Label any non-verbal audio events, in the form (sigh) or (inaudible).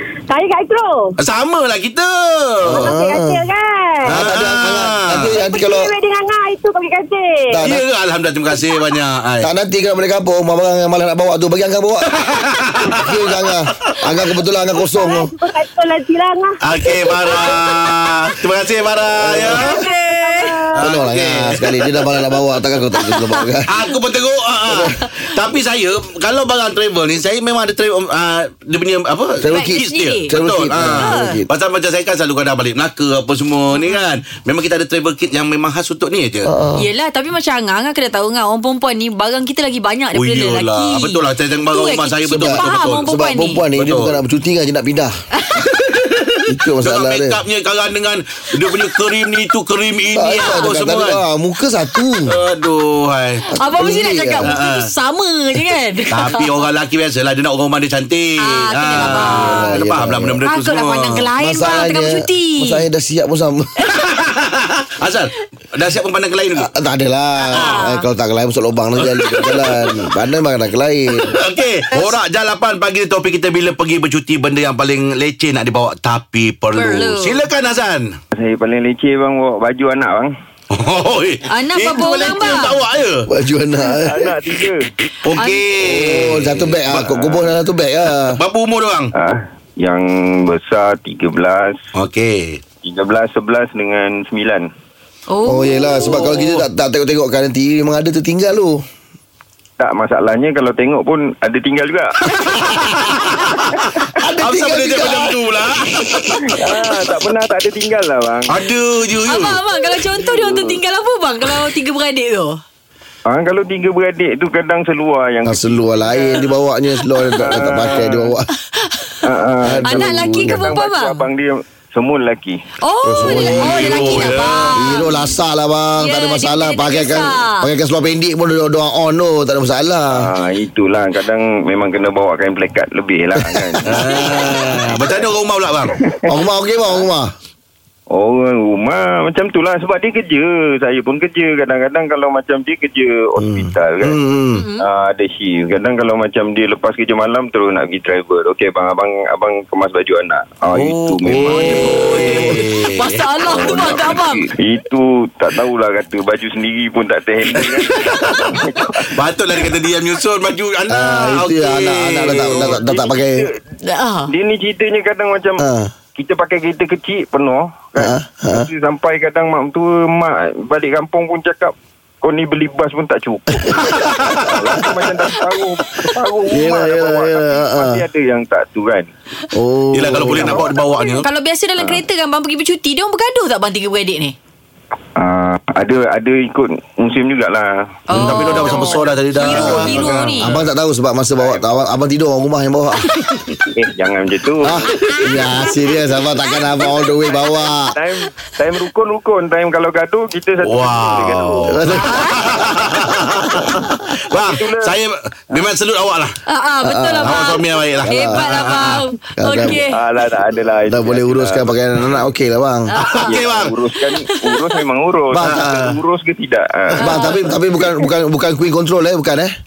Saya kat Ikro Sama lah kita. Masuk katil kan Ah, Oh. tak ada Ah. sangat. Nanti, nanti kalau Pergi dengan Ngah Itu pergi katil Tak, Ya, Alhamdulillah terima kasih banyak. Ai. tak nanti kalau balik kampung barang yang malah nak bawa tu bagi angkat bawa. Okey jangan. Angkat kebetulan angkat kosong Ah. tu. Jumpa katil lagi lah Ngah Okey (laughs) Farah. Terima kasih Farah ya. Tolonglah Okey. ya sekali dia dah barang nak bawa takkan kau tak boleh bawa kan. Aku pun teruk (laughs) ah, ah. Tapi saya Kalau barang travel ni Saya memang ada travel ah, Dia punya apa Travel kit dia sendiri. Travel Betul kit, ah. ah, travel kit. Pasal macam saya kan Selalu kadang balik Melaka Apa semua ni kan Memang kita ada travel kit Yang memang khas untuk ni je uh, Ah, Yelah tapi macam Angah Angah kena tahu Angah Orang perempuan ni Barang kita lagi banyak Oh Daripada iyalah. lelaki Betul lah, saya tengok barang Tu yang rumah kita saya, (laughs) betul, faham betul, betul. orang Sebab perempuan, perempuan ni dia Betul. bukan nak bercuti kan dia nak (laughs) pindah. Itu Dengan masalah dia. make upnya Kadang dengan Dia punya krim ni tu Krim ini Tak, tak, Apa cakap semua tadi, kan ah, Muka satu. Aduh hai. ni Abang mesti nak Pelik cakap lah. Muka tu Ah. sama je kan (laughs) Tapi orang lelaki biasalah Dia nak orang rumah dia cantik Ah, kena Ah, faham. Kena Yelah, faham lah yelah. benda-benda tu Takutlah semua pandang ke lain bang Tengah bercuti Eh. Masalahnya dah siap pun sama. Azal Dah siap pandang ke lain dulu Ah, (laughs) tak adalah ah. Kalau tak kelai Masuk lubang tu jalan jalan Pandai makan nak kelai Okey, borak jalapan pagi ni topik kita bila pergi bercuti benda yang paling leceh nak dibawa tapi perlu. Perlu. Silakan Hasan. Saya paling leceh bang bawa baju anak bang. Oh, eh. Anak Itu berapa orang, leceh bang? Tak awak je. Baju anak eh. Anak tiga. Okey. Oh satu beg ah. Kau kubur dalam satu beg ah. Berapa umur dia orang? Ha, yang besar 13, 13 Okey. 11 dengan 9. Oh yelah Sebab kalau kita tak, tak tengok-tengok kan Nanti memang ada tertinggal tu Tak masalahnya kalau tengok pun ada tinggal juga. Ada Apa tinggal benda dia juga macam tu pula? Ah, ha, tak pernah tak ada tinggal lah bang. Ada je ya. je. Abang abang Kalau contoh dia orang tertinggal apa bang Kalau tiga beradik tu Ha, kalau tiga beradik tu kadang seluar yang Ah, seluar lain dibawanya Seluar yang tak, tak pakai dibawa ha, ha, Anak lelaki ke kadang perempuan baju bang abang dia semua lelaki. Oh lelaki oh, lelaki lah bang Hero lasak lah bang Ya, Tak ada dia masalah kena Pakaikan terdesak. Pakaikan seluar pendek pun Dia orang on tu Tak ada masalah Ha, itulah kadang memang kena bawa kain plekat (laughs) lebih lah kan. Ah, macam mana orang rumah pula bang? Orang rumah okey bang Orang rumah Orang rumah Macam tu lah Sebab dia kerja Saya pun kerja Kadang-kadang kalau macam dia kerja Hospital kan Hmm. Ah, ada shift Kadang kalau macam dia lepas kerja malam Terus nak pergi travel Okey bang Abang abang kemas baju anak ah, Itu memang Eh, Masalah tu bang kat (laughs) abang. Itu tak tahulah kata Baju sendiri pun tak terhandle kan Patutlah dia kata dia menyusun baju anak. Ah, itu yang anak-anak dah tak, dah, tak- dah tak pakai. Ah. Dia ni ceritanya kadang macam Ah. Kita pakai kereta kecil penuh Ah, ah. Lepas tu Sampai kadang mak tua Mak balik kampung pun cakap kau ni beli bas pun (laughs) tak cukup Rasa macam dah separuh Separuh rumah Yelah, dah yelah, bawa yelah, Tapi ah, Masih ada yang tak tu kan Oh. Yelah kalau boleh nak bawa dia bawa ni. Kalau biasa dalam kereta kan Abang pergi bercuti Dia orang bergaduh tak Abang tiga beradik ni Ah, Ada ada ikut musim jugalah Oh. Hmm, Tapi dia dah besar besar dah tadi dah. Hero Hero ni Abang tak tahu sebab masa bawa abang, abang tidur orang rumah yang bawa. Eh jangan macam tu ah, ya, serius abang takkan abang all the way bawa. Time time rukun-rukun Time kalau gaduh Kita satu kita gaduh Wow. Bang, saya memang selut awak lah. Ah, ah, betul lah Awak bang suami yang baik lah. Hebat lah bang Ah, dah- Okey lah, Alah tak adalah Dah boleh uruskan pakaian anak okey lah bang. Okey bang. Uruskan Urus memang Oh, urus Bang, Kita ah. Urus ke tidak ah. Bang tapi tapi bukan bukan bukan queen control eh bukan eh.